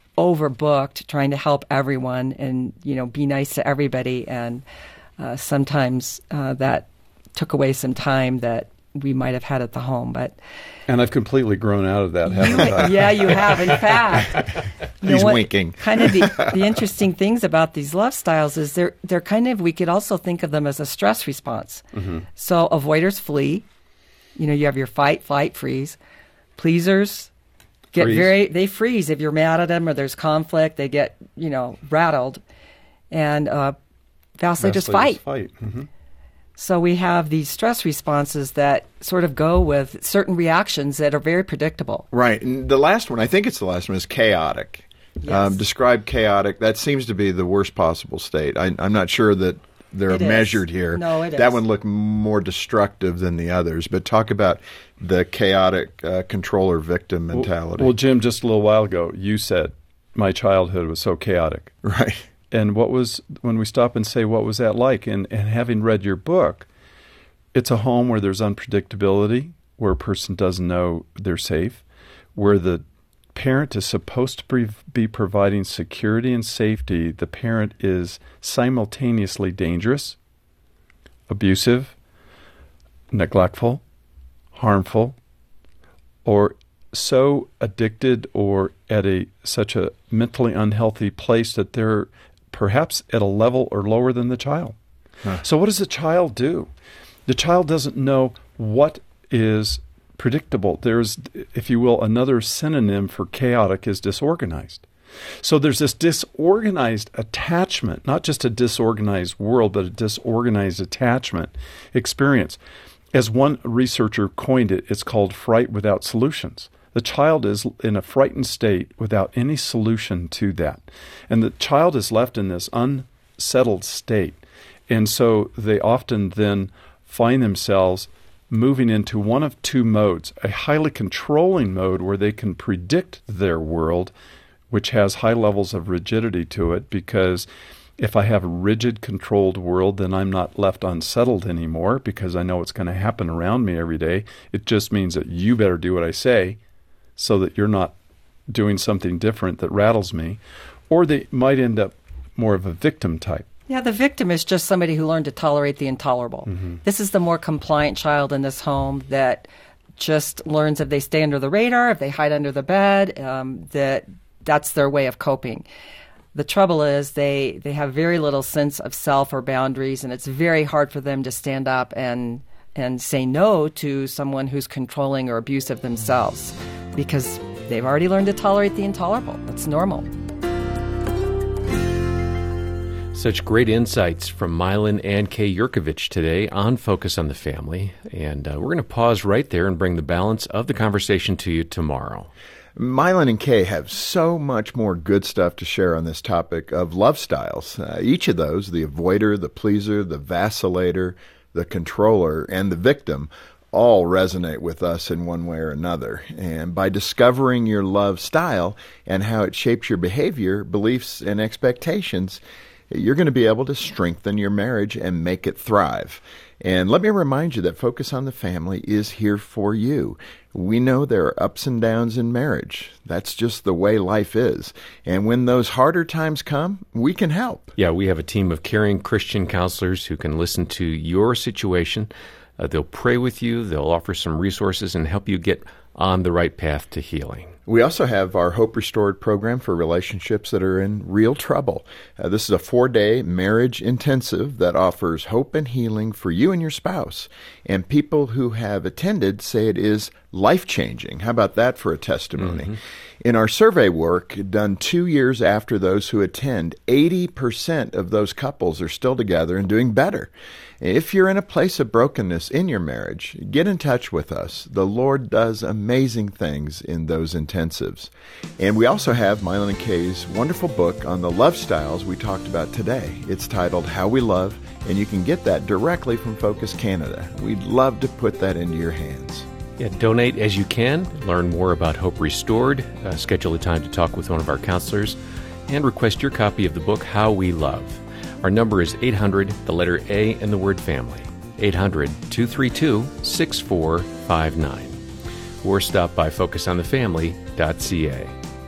overbooked trying to help everyone and you know be nice to everybody, and uh, sometimes uh, that took away some time that we might have had at the home. But And I've completely grown out of that, haven't I? yeah, you have. In fact, you know He's what- winking. Kind of the, the interesting things about these love styles is they're they're kind of we could also think of them as a stress response. Mm-hmm. So avoiders flee. You know, you have your fight, flight, freeze. Pleasers get Freeze. very they freeze if you're mad at them or there's conflict. They get you know rattled, and uh, vastly just Vastly fight. Fight. hmm So we have these stress responses that sort of go with certain reactions that are very predictable. Right. And the last one, I think it's the last one, is chaotic. Um, describe chaotic. That seems to be the worst possible state. I, I'm not sure that they're It is. measured here. No, it that is. one looked more destructive than the others. But talk about the chaotic uh, controller victim mentality. Well, Jim, just a little while ago, you said my childhood was so chaotic. right. And what was when we stop and say what was that like? And and having read your book, it's a home where there's unpredictability, where a person doesn't know they're safe, where the parent is supposed to be providing security and safety. The parent is simultaneously dangerous, abusive, neglectful, harmful, or so addicted or at a such a mentally unhealthy place that they're perhaps at a level or lower than the child. Huh. So what does the child do? The child doesn't know what is predictable. There's, if you will, another synonym for chaotic is disorganized. So there's this disorganized attachment, not just a disorganized world, but a disorganized attachment experience. As one researcher coined it, it's called fright without solutions. The child is in a frightened state without any solution to that. And the child is left in this unsettled state. And so they often then find themselves moving into one of two modes a highly controlling mode where they can predict their world, which has high levels of rigidity to it, because if I have a rigid, controlled world, then I'm not left unsettled anymore because I know what's going to happen around me every day. It just means that you better do what I say so that you're not doing something different that rattles me. Or they might end up more of a victim type. Yeah, the victim is just somebody who learned to tolerate the intolerable. Mm-hmm. This is the more compliant child in this home that just learns if they stay under the radar, if they hide under the bed, um, that that's their way of coping. The trouble is they they have very little sense of self or boundaries, and it's very hard for them to stand up and and say no to someone who's controlling or abusive themselves because they've already learned to tolerate the intolerable. That's normal. Such great insights from Milan and Kay Yerkovich today on Focus on the Family. And uh, we're going to pause right there and bring the balance of the conversation to you tomorrow. Milan and Kay have so much more good stuff to share on this topic of love styles. Uh, each of those, the avoider, the pleaser, the vacillator, the controller, and the victim, all resonate with us in one way or another. And by discovering your love style and how it shapes your behavior, beliefs, and expectations, you're going to be able to strengthen your marriage and make it thrive. And let me remind you that Focus on the Family is here for you. We know there are ups and downs in marriage. That's just the way life is. And when those harder times come, we can help. Yeah, we have a team of caring Christian counselors who can listen to your situation. Uh, they'll pray with you, they'll offer some resources, and help you get on the right path to healing. We also have our Hope Restored program for relationships that are in real trouble. Uh, this is a four day marriage intensive that offers hope and healing for you and your spouse. And people who have attended say it is life changing. How about that for a testimony? Mm-hmm. In our survey work done two years after those who attend, 80% of those couples are still together and doing better. If you're in a place of brokenness in your marriage, get in touch with us. The Lord does amazing things in those intensives. And we also have Milan and Kay's wonderful book on the love styles we talked about today. It's titled How We Love, and you can get that directly from Focus Canada. We'd love to put that into your hands. Yeah, donate as you can. Learn more about Hope Restored. Uh, schedule a time to talk with one of our counselors, and request your copy of the book How We Love. Our number is 800, the letter A, and the word family. 800 232 6459. Or stop by focusonthefamily.ca.